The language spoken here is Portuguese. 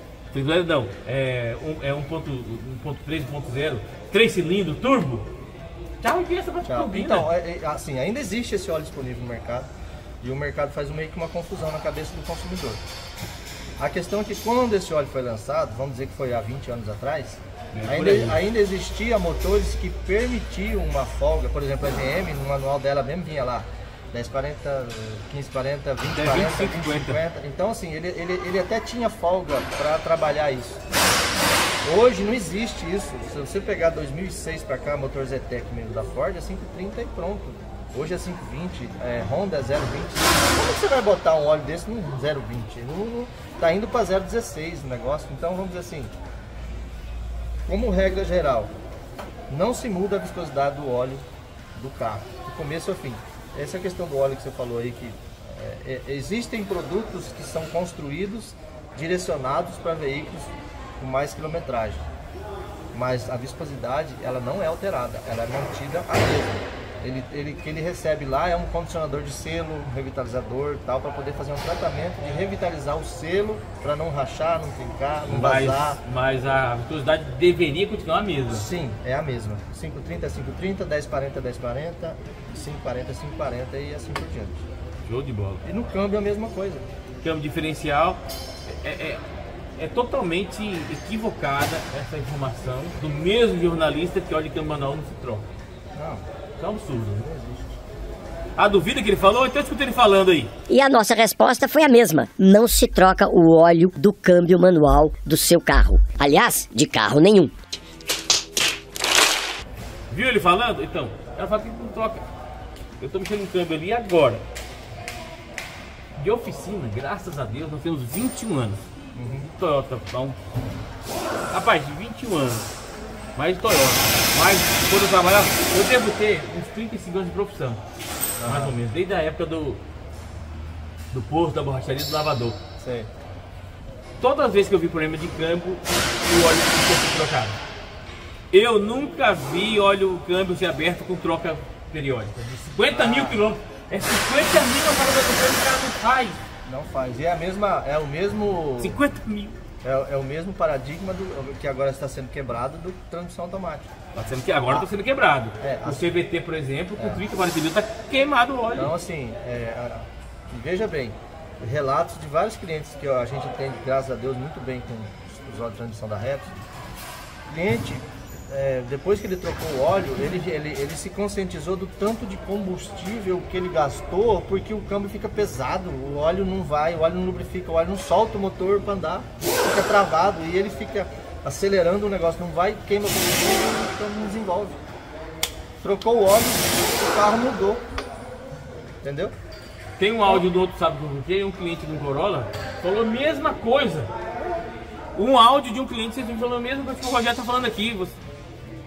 3.0 não, é, um, é 1.3, 1.0, 3 cilindros, turbo? Tchau e pensa pra Tchau. turbina. Então, é- é, assim, ainda existe esse óleo disponível no mercado e o mercado faz meio que uma confusão na cabeça do consumidor. A questão é que quando esse óleo foi lançado, vamos dizer que foi há 20 anos atrás. Ainda, ainda existia motores que permitiam uma folga, por exemplo, a GM, no manual dela mesmo vinha lá 1040, 1540, 2040, 25, 2050. Então, assim, ele, ele, ele até tinha folga para trabalhar isso. Hoje não existe isso. Se você pegar 2006 para cá, motor Zetec mesmo da Ford, é 530 e pronto. Hoje é 520, é, Honda é 020. Como você vai botar um óleo desse no 020? Não, não, tá indo para 016 o negócio. Então vamos dizer assim, como regra geral, não se muda a viscosidade do óleo do carro, do começo ao fim. Essa questão do óleo que você falou aí, que é, é, existem produtos que são construídos, direcionados para veículos com mais quilometragem. Mas a viscosidade, ela não é alterada, ela é mantida a mesma. Ele, ele, que ele recebe lá é um condicionador de selo, um revitalizador e tal, para poder fazer um tratamento de revitalizar o selo, para não rachar, não fincar, não mas, vazar. mas a velocidade deveria continuar a mesma. Sim, é a mesma. 530 é 530, 1040 é 1040, 540 é 540 e assim por diante. Show de bola. E no câmbio é a mesma coisa. câmbio diferencial. É, é, é totalmente equivocada essa informação do mesmo jornalista que olha que o manual não se troca. Não, Isso é um absurdo. Não existe. A dúvida que ele falou, então escuta ele falando aí. E a nossa resposta foi a mesma: não se troca o óleo do câmbio manual do seu carro. Aliás, de carro nenhum. Viu ele falando? Então, ela fala que não troca. Eu tô mexendo no câmbio ali agora. De oficina, graças a Deus, nós temos 21 anos. Toyota, então. Rapaz, de 21 anos. Mais Toyota. Mas quando eu trabalhava, eu devo ter uns 35 anos de profissão. Mais ou menos. Desde a época do. Do posto, da borracharia do lavador. sei. Todas as vezes que eu vi problema de câmbio, o óleo tinha ser trocado. Eu nunca vi óleo câmbio ser aberto com troca periódica. De 50 mil quilômetros. É 50 mil a cada câmbio o cara não faz. Não faz. E é a mesma, é o mesmo, 50 mil. É, é o mesmo paradigma do que agora está sendo quebrado do transmissão automática. Tá sendo que agora está sendo quebrado. É, o a- CVT, por exemplo, com 30, 40 mil, tá queimado o óleo. Então, assim, é, veja bem, relatos de vários clientes que ó, a gente entende, graças a Deus, muito bem com os óleos de transmissão da Reps. Cliente, é, depois que ele trocou o óleo, ele, ele, ele se conscientizou do tanto de combustível que ele gastou, porque o câmbio fica pesado, o óleo não vai, o óleo não lubrifica, o óleo não solta o motor para andar, fica travado e ele fica acelerando o negócio, não vai, queima o combustível, então não desenvolve. Trocou o óleo, o carro mudou. Entendeu? Tem um áudio do outro, sabe por quê? Um cliente de um Corolla falou a mesma coisa. Um áudio de um cliente, vocês falou a mesma coisa que o Rogério tá falando aqui. Você-